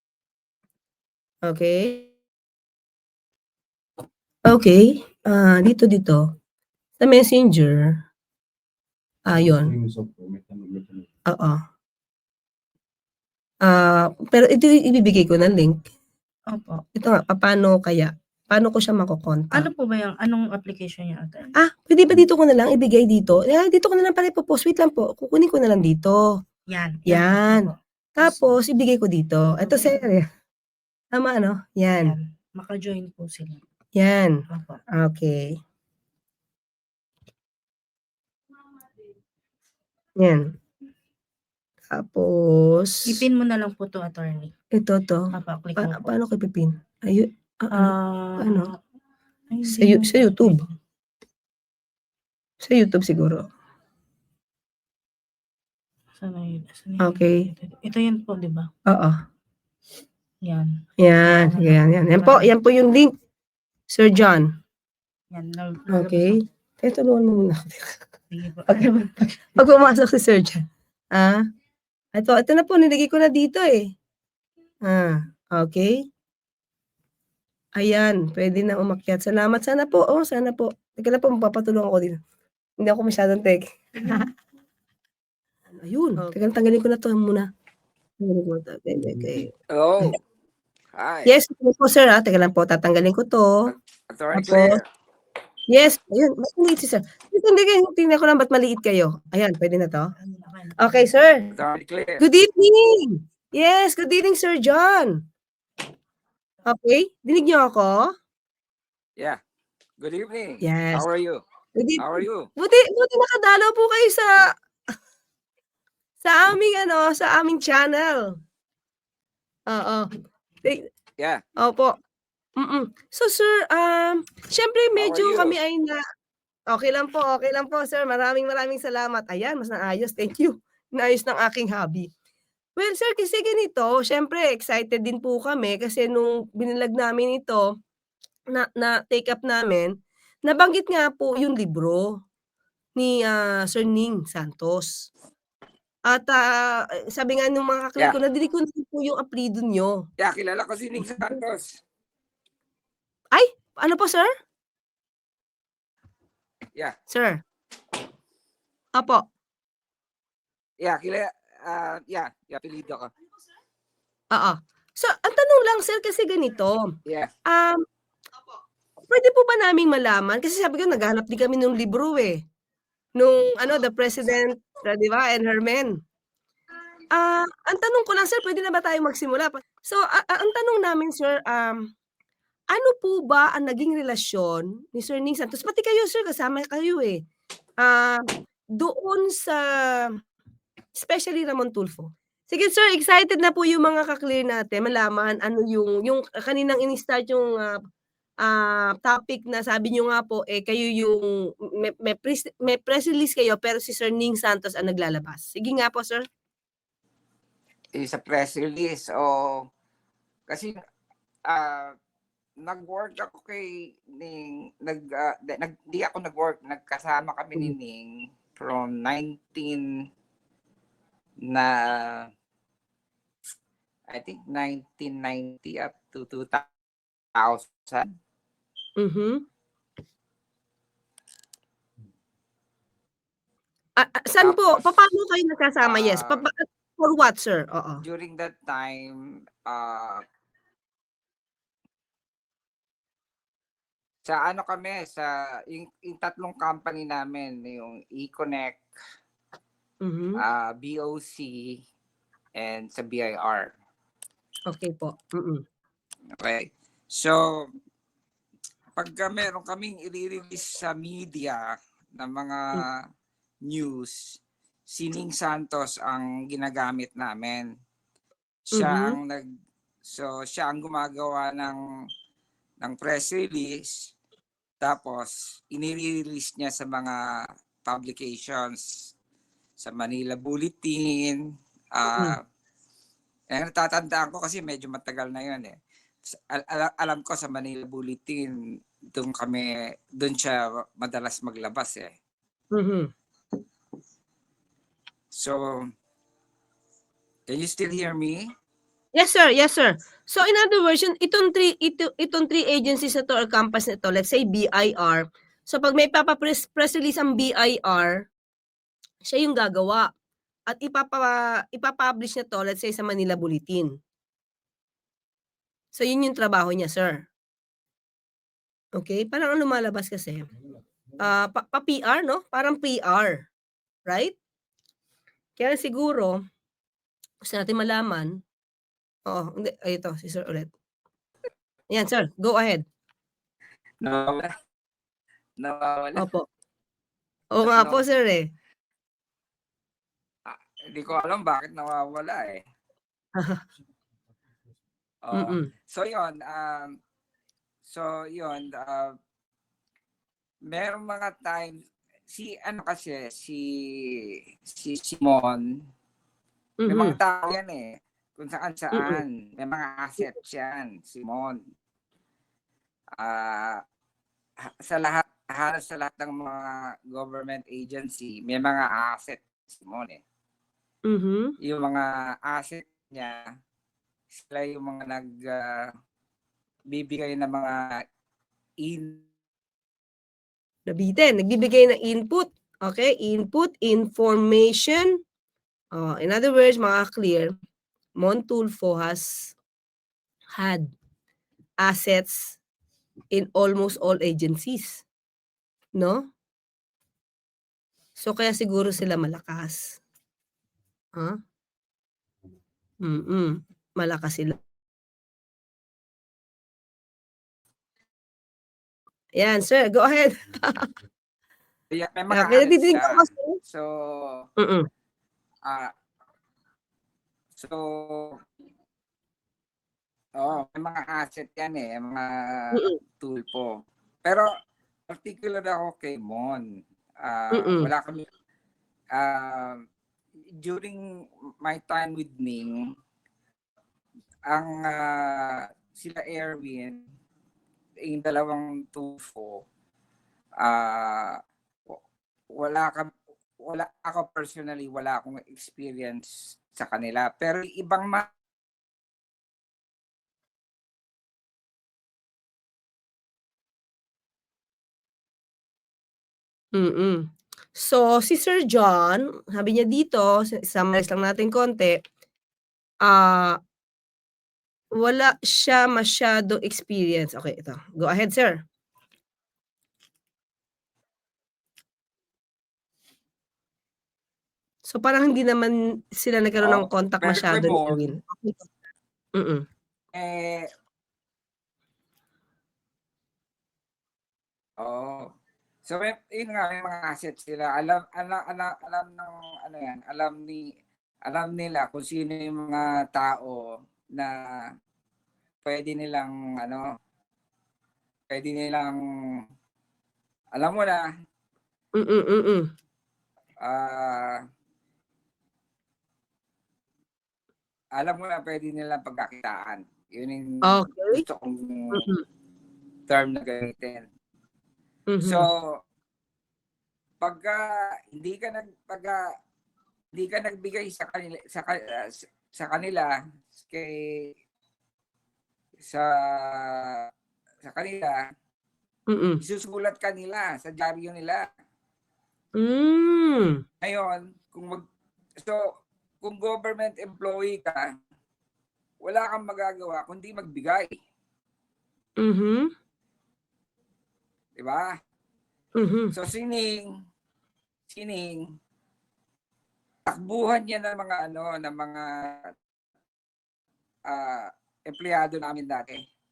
Okey. Okey, ah, dito, dito. Sa Messenger. Ah, yun. Oo. Ah, pero ito ibibigay ko na link. Opo. Ito nga, papaano kaya? Paano ko siya Ano mako-contact? po ba yung anong application niyo ate? Ah, puwede ba dito ko na lang ibigay dito? Eh, dito ko na lang pala ipo-post, wait lang po, kukunin ko na lang dito. Yan, Yan. opo. Tapos ibigay ko dito. Eto sir, tama ano? Yan. Yan, maka-join po sila. Yan, Opo. okey. Yan. Tapos I-pin mo na lang po 'to attorney. Ito 'to. Papa-click Pa mo po. paano ko ipi-pin? Ayu ah, ano? Ah, Paano? ay Sa hindi mo sa YouTube? Sa YouTube siguro? Saan na yun? Saan na yun? Okey. Ito ito yun po, 'di ba? Oo. Yan. Yan, sige yan, yan. Yan po, yan po yung link. Sir John. Yan, lal lalabas Okey. Teka, tulungan mo muna ako. Sige po. Pag pag pumasok si Sir John, ah, Ito, ito na po nilagay ko na dito, eh. Ah, okey. Ayan, puwede na umakyat. Salamat, sana po, oh, sana po. Teka lang po magpapatulong ako dito. Hindi ako masyadong teki. Ayun, teka lang tanggalin ko na 'to muna. Tanggalin ko na 'to, okey, okey. Hello. Hi. Yes, po sir, ah, teka lang po tatanggalin ko 'to. Attorney Tapos Claire. yes, ayun, ba't maliit si sir? Hindi, tingnan ko lang ba't maliit kayo. Ayan, puwede na 'to? Okay, sir. Good evening! Yes, good evening, Sir John. Okey, dinig niyo ako? Yeah. Good evening. Yes. How are you? Good How are you? Buti buti nakadalaw po kayo sa sa aming ano, sa aming channel. Oo. Yeah. Opo. Mm. So sir, um, siyempre medyo kami ay na okey lang po, okey lang po sir. Maraming maraming salamat. Ayan, mas naayos, thank you. Naayos ng aking hobby. Well sir, kasi ganito, siyempre excited din po kami kasi nung binilag namin ito, na na-take up namin, nabanggit nga po yung libro ni, ah, Sir Ning Santos. At, ah, sabi nga nung mga Yeah. ko, nadinig ko na po yung apelyido niyo. Yeah, kilala ko si Ning Santos. Ay, ano po sir? Yeah. Sir? Opo. Yeah, kilala ah, yeah, yeah, apelyido ko. Oo. So, ang tanong lang sir kasi ganito, Yeah. um, puwede po ba naming malaman kasi sabi ko naghahanap din kami nung libro, eh, nung ano, The President, 'di ba, and Her Men. Ah, ang tanong ko lang sir, puwede na ba tayong magsimula? So, ah, ang tanong namin sir, um, ano po ba ang naging relasyon ni Sir Ning Santos, pati kayo sir kasama kayo, eh, ah, doon sa especially Ramon Tulfo? Sige sir, excited na po yung mga ka-clear natin malaman ano yung yung kaninang ini-start yung, ah, ah, topic na sabi niyo nga po, eh, kayo yung may may pres may press release kayo pero si Sir Ning Santos ang naglalabas. Sige nga po sir. Eh, sa press release o kasi ah, nag-work ako kay Ning nag di, nag di ako nag-work, nagkasama kami ni Hmm. Ning from 19 na I think 1990 up to 2000. Mhm. Ah, ah, saan po? Tapos, Papaano kayo nagkasama? Yes, ah, papa for what sir? Oo. during that time, ah sa ano kami, sa yung, yung tatlong company namin, yung Econnect, Mhm. ah BOC, and sa BIR. Okey po. Mm. Okay. So, pagka meron kaming i-release sa media na mga Hmm. news, si Ning Santos ang ginagamit namin. Siya Mhm. ang nag so siya ang gumagawa ng ng press release tapos inire-release niya sa mga publications sa Manila Bulletin ah eh, natatandaan ko kasi medyo matagal na yun eh. Al- al- alam ko sa Manila Bulletin, doon kami, doon siya madalas maglabas eh. Mhm. So, can you still hear me? Yes sir, yes sir. So in other words, yung itong 3 ito itong 3 agencies na 'to or campus na 'to, let's say BIR, so pag may papa-press press release ang BIR, siya yung gagawa at ipapa ipa-publish niya 'to, let's say sa Manila Bulletin. So yun yung trabaho niya sir. Okey, parang ang lumalabas kasi, ah, pa pa-PR 'no, parang PR, right? Kaya siguro, gusto natin malaman oo, hindi, ay ito si sir ulit. Ayan sir, go ahead. Nawawala. Nawawala. Opo. Oo nga po sir, eh. Ah, hindi ko alam bakit nawawala eh. Oo. Mm. So yon um so yon uh, merong mga time si ano kasi si si Simon may mga tao yan eh kung saan saan may mga assets yan Simon ah ha- sa lahat halos sa lahat ng mga government agency may mga asset si Simon eh Mhm. yung mga asset niya, sila yung mga nag ah, bibigay ng mga in Nabitin, nagbibigay ng input. Okay, input, information. Oh, in other words, mga clear, Montulfo has had assets in almost all agencies. No? So kaya siguro sila malakas. Ha? Mm. Malakas sila. Yan, sir, go ahead. Kaya may mga nadidinig ko kasi. So, Mm. ah so, oo, may mga asset yan eh, mga tulpo. Pero, particular ako kay Mon. Mm. wala kami, ah, during my time with Ning, ang ah, sila Erwin, yung dalawang tulpo, ah, w- wala ka wala ako personally wala akong experience sa kanila pero ibang ma- Mm. So, si Sir John, sabi niya dito, summarize lang natin konti, ah wala siya masyadong experience. Okay, ito. Go ahead, sir. So, parang hindi naman sila nagkaroon ng Oo, contact masyado ni Erwin. Mm. eh Oo. So may, yun nga may mga assets sila. Alam alam alam, alam ng ano yan, alam ni alam nila kung sino yung mga tao na pwede nilang ano pwede nilang alam mo na Mm, mm. ah alam mo na pwede nilang pagkakitaan. Yun yung Okay. gusto kong Mm. term na gamitin. So, Mhm. pagka hindi ka nag pagka hindi ka nagbigay sa kanila sa sa, kanila kay sa sa kanila Mm. isusulat ka nila sa dyaryo nila. Hmm. Ngayon, kung mag so kung government employee ka, wala kang magagawa kundi magbigay, Mhm. 'di ba? Mhm. So sining sining takbuhan niya ng mga ano ng mga ah empleyado namin dati